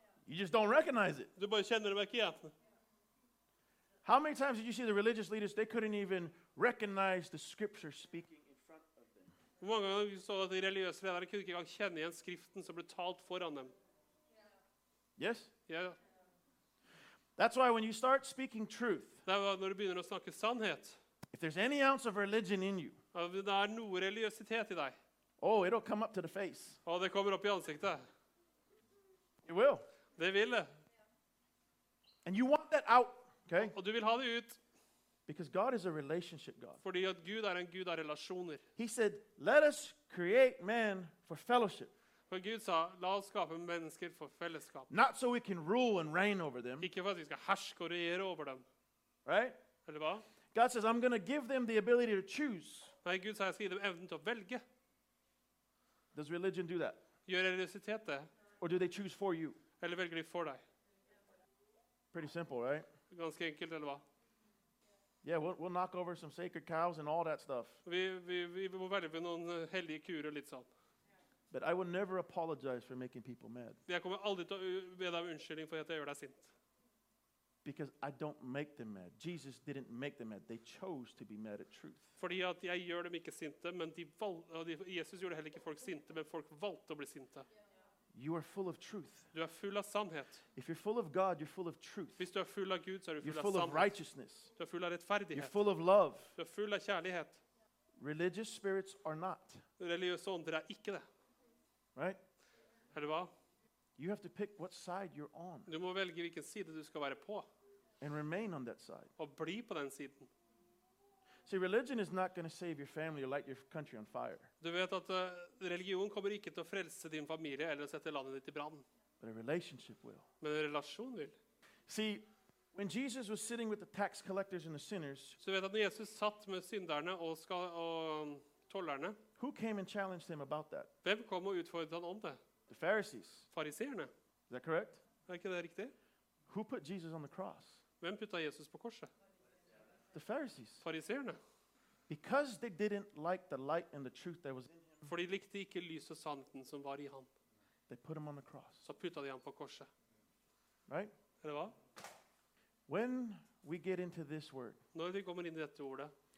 You just don't recognize it. Du bare kjenner meg ikke igjen. How many times did you see the religious leaders? They couldn't even recognize the scripture speaking. Hvor mange ganger så du at de religiøse lederne kunne ikke engang kjenne igjen Skriften som ble talt foran dem? Yes? Ja, That's why when you start speaking truth, det er hva- når du begynner å snakke sannhet. if there's any ounce of religion in you, at Det er noe religiøsitet i deg. oh, it'll come up to the face. Og det kommer opp i ansiktet. It will. Det vil det. And you want that out, okay? Og du vil ha det ut Because God is a relationship God. fordi at Gud er en gud av relasjoner. He said, let us create man for fellowship, For Gud sa, la oss skape mennesker for fellesskap. not so we can rule and reign over them, Ikke for at vi skal herske og regjere over dem. right? Eller hva? God says, I'm going to give them the ability to choose. Nei, Gud sa jeg skal gi dem evnen til å velge. Does religion do that? Gjør religiøsitet det, Or do they choose for you? eller velger de for deg? Pretty simple, right? Ganske enkelt, eller hva? Yeah, we'll, we'll knock over some sacred cows and all that stuff. Vi, vi, vi må velge noen eh, hellige kurer og litt sånn. But I will never apologize for making people mad Jeg kommer aldri til å u- be deg om unnskyldning for at jeg gjør deg sint. because I don't make them mad. Jesus didn't make them mad. They chose to be mad at truth. Fordi at jeg gjør dem ikke sinte, men de val og de, Jesus gjorde heller ikke folk sinte, men folk valgte å bli sinte. You are full of truth. Du er full av sannhet. If you're full of God, you're full of truth. Hvis du er full av Gud, så er du You're full av full of sannhet. righteousness. Du er full av You're rettferdighet. full of love. Du er full av kjærlighet. Religious spirits are not, Religiøse ånder er ikke det. right? Eller hva? You have to pick what side you're on Du må velge hvilken side du skal være på, and remain on that side. og bli på den siden. See, religion is not going to save your family or light your country on fire, Du vet at eh, religion kommer ikke til å frelse din familie eller å sette landet ditt i brann, but a relationship will. men en relasjon vil. See, when Jesus was sitting with the tax collectors and the sinners, Så du vet at når Jesus satt med synderne og, skal, og mm, tollerne, who came and challenged him about that? hvem kom og utfordret han om det? The Pharisees. Is Fariseerne. that correct? Er ikke det riktig? Who put Jesus on the cross? Hvem putta Jesus på korset? The Pharisees. Fariseerne. Because they didn't like the light and the truth that was in him, For de likte ikke lyset og sannheten som var i han. they put him on the cross, Så putta de han på korset. right? Eller hva? When we get into this word, Når vi kommer inn i dette ordet,